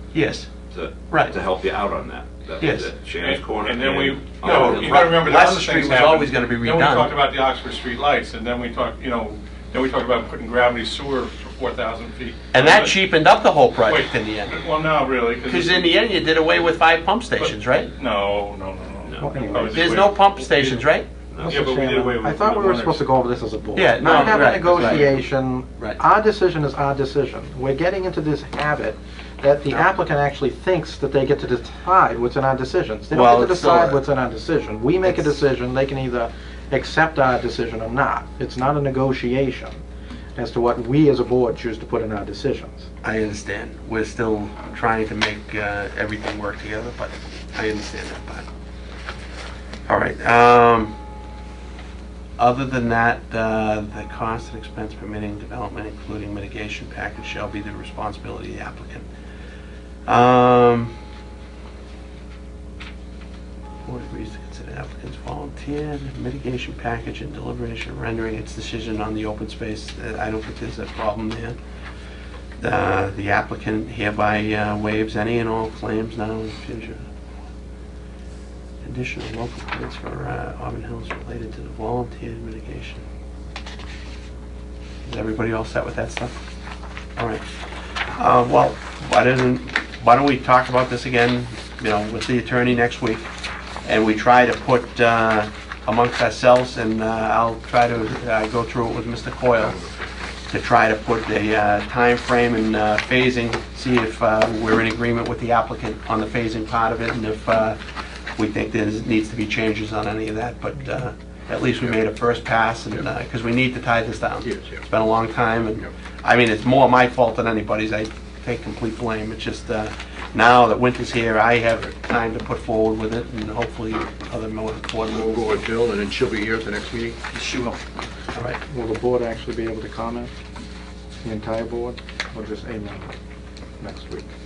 Yes. to, Right. to help you out on that. That was Yes. it. Shannon's And Corner. and then we, Oh, no, yeah. you gotta remember, the Leicester other Street things was happened. always gonna be Then we redone. talked about the Oxford Street lights, and then we talked, you know, then we talked about putting gravity sewer for 4,000 feet. And that But- cheapened up the whole project Wait. in the end. Well, no, really. Because in the end, you did away with five pump stations, right? No, no, no, no. Well, anyway. That was There's way- no pump stations, right? Mr. Yeah, but we did away Chairman, I with thought the we were owners. supposed to go over this as a board. Yeah, no, Not have a right, right. negotiation. Right. Our decision is our decision. We're getting into this habit that the applicant actually thinks that they get to decide what's in our decisions. They Well, don't get to it's still decide a- what's in our decision. We make a It's- decision, they can either accept our decision or not. It's not a negotiation as to what we as a board choose to put in our decisions. I understand. We're still trying to make uh, everything work together, but I understand that part. All right. um, Other than that, uh, the cost and expense permitting development, including mitigation package, shall be the responsibility of the applicant. Um, Board agrees to consider applicants volunteer, mitigation package and deliberation rendering its decision on the open space. Uh, I don't think there's a problem there. Uh, The applicant hereby uh, waives any and all claims now and in future. Additional local permits for uh, Auburn Hills related to the volunteer mitigation. Is everybody all set with that stuff? All right. Uh, Well, why doesn't, why don't we talk about this again, you know, with the attorney next week? And we try to put uh, amongst ourselves, and uh, I'll try to uh, go through it with Mr. Coyle to try to put a uh, timeframe and uh, phasing, see if uh, we're in agreement with the applicant on the phasing part of it, and if uh, we think there needs to be changes on any of that, but uh, at least we made a first pass, and, because we need to tie this down. It's been a long time, and, I mean, it's more my fault than anybody's, I take complete blame, it's just, uh, now that winter's here, I have time to put forward with it, and hopefully other more board We'll members. go with Bill, and then she'll be here at the next meeting. All right. Will the board actually be able to comment? The entire board, or just a member next week?